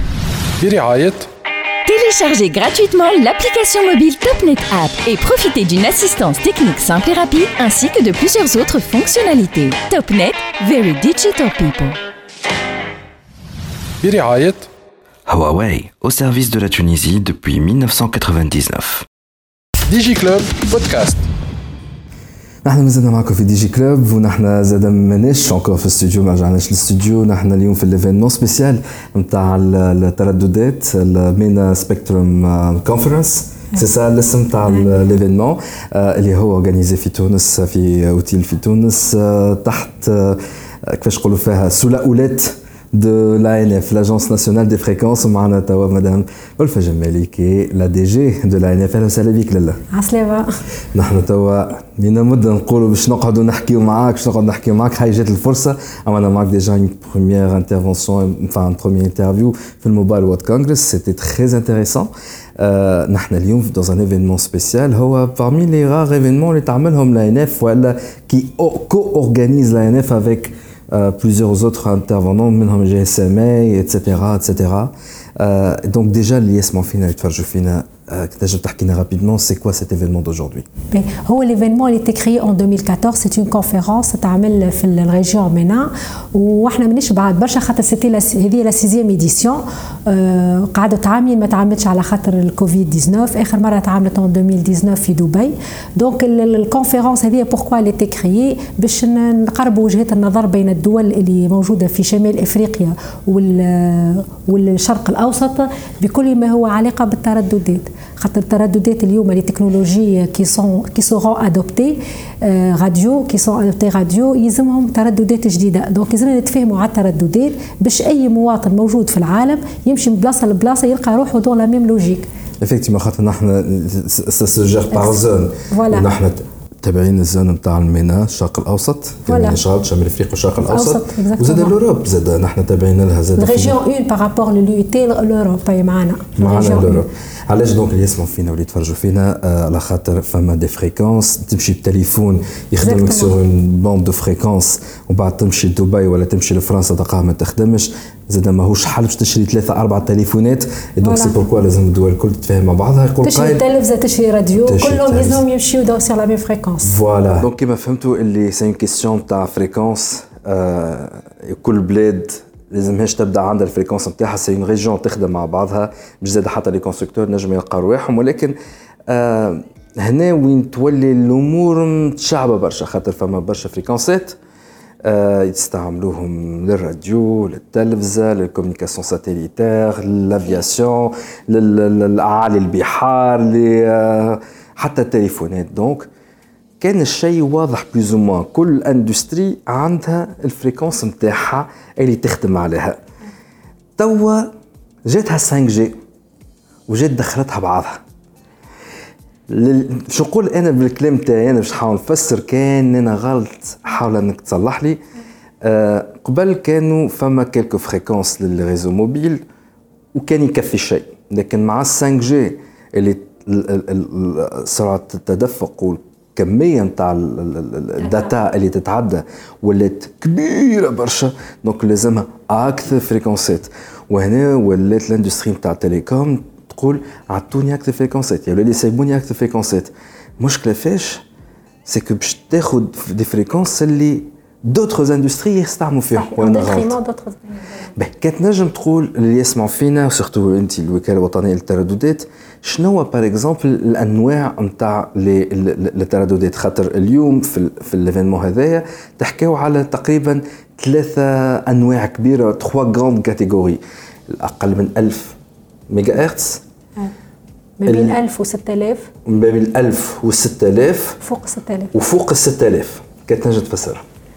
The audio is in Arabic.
Téléchargez gratuitement l'application mobile TopNet App et profitez d'une assistance technique simple et rapide ainsi que de plusieurs autres fonctionnalités. TopNet, Very Digital People. Huawei, au service de la Tunisie depuis 1999. DigiClub Podcast. نحن مازلنا معكم في دي جي كلوب ونحن زاد ماناش انكور في الاستوديو ما رجعناش للاستوديو نحن اليوم في الايفينمون سبيسيال نتاع الترددات المينا سبيكتروم كونفرنس سي سا الاسم تاع الايفينمون اللي هو اورجانيزي في تونس في أوتيل في تونس آه، تحت آه، كيفاش نقولوا فيها سلاؤولات de l'ANF, l'Agence nationale des fréquences, madame Olfa Jamali, qui est la DG de l'ANF. Nous déjà une première intervention, enfin une première interview le Mobile World Congress. C'était très intéressant. Euh, nous sommes dans un événement spécial. Parmi les rares événements, les l'ANF, qui co-organise l'ANF avec... Euh, plusieurs autres intervenants, منهم GSMA, etc., etc. Donc déjà, l'ISM, en fin, euh, rapidement c'est quoi cet événement d'aujourd'hui. هو l'événement a été créé en 2014 c'est une conférence تعمل في الريجيون مينا وإحنا مانيش بعد برشا خاطر سيتي هذه لا سيزيام ايديسيون قعدت عامين ما تعملتش على خاطر الكوفيد 19 اخر مره تعملت en 2019 في دبي دونك الكونفرنس هذه بوركوا اللي تي كريي باش نقربوا وجهات النظر بين الدول اللي موجوده في شمال افريقيا وال والشرق الاوسط بكل ما هو علاقه بالترددات خاطر الترددات اليوم لي تكنولوجي كي سون كي سورون أدوبتي راديو كي سون أدوبتي راديو يلزمهم ترددات جديدة. دونك لازمنا نتفاهموا على الترددات باش أي مواطن موجود في العالم يمشي من بلاصة لبلاصة يلقى روحه دون لا ميم لوجيك effectivement خاطر نحن سا سو جير بار زون Voilà. تابعين الزون نتاع المينا الشرق الأوسط. مانيش غلط شمال إفريقيا والشرق الأوسط. وزاد الأوروب زاد نحن تابعين لها زاد الريجيون 1 بارابور لليوتي لوروب هي معنا معنا 1. علاش دونك اللي يسمعوا فينا واللي يتفرجوا فينا آه، على خاطر فما دي فريكونس تمشي بتليفون يخدمك. سور اون بوند دو فريكونس ومن بعد تمشي لدبي ولا تمشي لفرنسا دقائق ما تخدمش زاد ماهوش حل باش تشري ثلاثة أربعة تليفونات دونك. سي بوركوا لازم الدول الكل تتفاهم مع بعضها يقول تشري تلفزه تشري راديو. كلهم تلفزة. لازمهم يمشيو دو سيغ لا ميم فريكونس فوالا دونك كيما فهمتوا اللي سي اون كيستيون تاع فريكونس كل بلاد لازمهاش تبدأ عندها الفريكونس نتاعها. سي اون ريجيون تخدم مع بعضها. مش زاد حتى لي كونستركتور نجم يلقاو رواحهم. ولكن آه هنا وين تولي الأمور متشعبة برشا. خاطر فما برشا فريكونسات يستعملوهم للراديو للتلفزة للكوميونيكاسيون ساتيليتير للأفياسيون للأعالي البحار آه، حتى التليفونات. دونك كان الشيء واضح بلوز موان كل اندستري عندها الفريكونس نتاعها اللي تخدم عليها. توا جاتها 5 جي وجات دخلتها بعضها. شو نقول أنا بالكلام تاعي أنا باش نحاول نفسر كان أنا غلط حاول أنك تصلح لي. آه قبل كانوا فما كيلكو فريكونس للريزو موبيل وكان يكفي شيء لكن مع ال 5 جي اللي ال- ال- ال- سرعه التدفق والكميه نتاع ال- ال- ال- الداتا اللي تتعدى ولات كبيرة برشا دونك لازمها أكثر فريكونسات وهنا ولات الاندستري نتاع التليكوم تقول عطوني أكثر فريكونسات يا ولادي سيبوني أكثر فريكونسات مشكلة فاش؟ سي كو باش تاخذ دي فريكونس اللي دوترز اندستري يستعملوا فيهم وأنا غلط كانت نجم تقول اللي يسمعوا فينا سورتو انت الوكالة الوطنية للترددات شنو باغ اكزومبل الأنواع نتاع الترددات خاطر اليوم في في الإيفينمون هذايا تحكيو على تقريبا ثلاثة أنواع كبيرة تخوا جراند كاتيجوري الأقل من 1000 ميجا هرتز ما بين ال- 1000 و 6000 ما بين 1000 و 6000 فوق 6000 وفوق ال 6000 كانت نجم تفسرها.